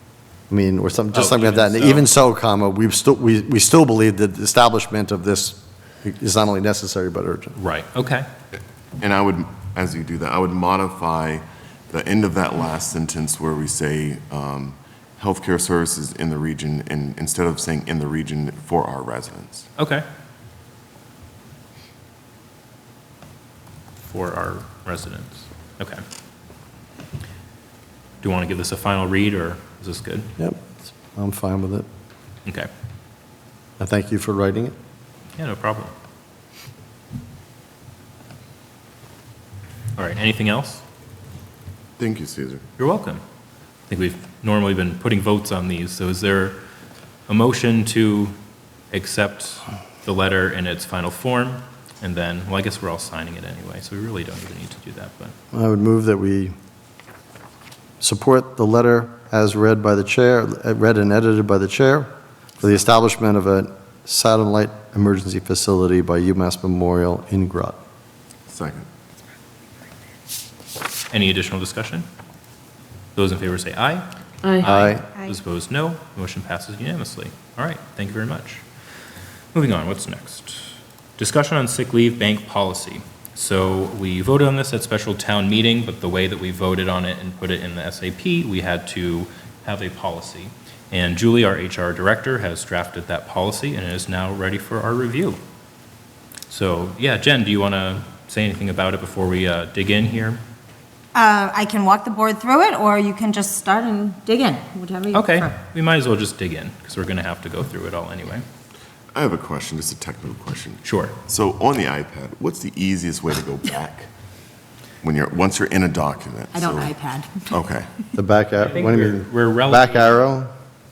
I mean, or something, just Oh, something like that. even And so. Even so, comma, we've still, we, we still believe that the establishment of this is not only necessary but urgent. Right, okay. And I would, as you do that, I would modify the end of that last sentence where we say, um, healthcare services in the region, and instead of saying in the region for our residents. Okay. For our residents. Okay. Do you want to give this a final read, or is this good? Yep, I'm fine with it. Okay. I thank you for writing it. Yeah, no problem. All right, anything else? Thank you, Caesar. You're welcome. I think we've normally been putting votes on these, so is there a motion to accept the letter in its final form? And then, well, I guess we're all signing it anyway, so we really don't even need to do that, but. I would move that we support the letter as read by the chair, uh, read and edited by the chair for the establishment of a satellite emergency facility by UMass Memorial in Groton. Second. Any additional discussion? Those in favor say aye. Aye. Aye. Those opposed, no. Motion passes unanimously. All right, thank you very much. Moving on, what's next? Discussion on sick leave bank policy. So we voted on this at special town meeting, but the way that we voted on it and put it in the SAP, we had to have a policy. And Julie, our HR director, has drafted that policy and it is now ready for our review. So, yeah, Jen, do you want to say anything about it before we uh, dig in here? Uh, I can walk the board through it, or you can just start and dig in, whatever you Okay, prefer. we might as well just dig in, because we're going to have to go through it all anyway. I have a question, just a technical question. Sure. Uh, So on the iPad, what's the easiest way to go back when you're, once you're in a document? I don't So- iPad. Okay. The back I arrow, think what do you we're- mean? we're Back relegating- arrow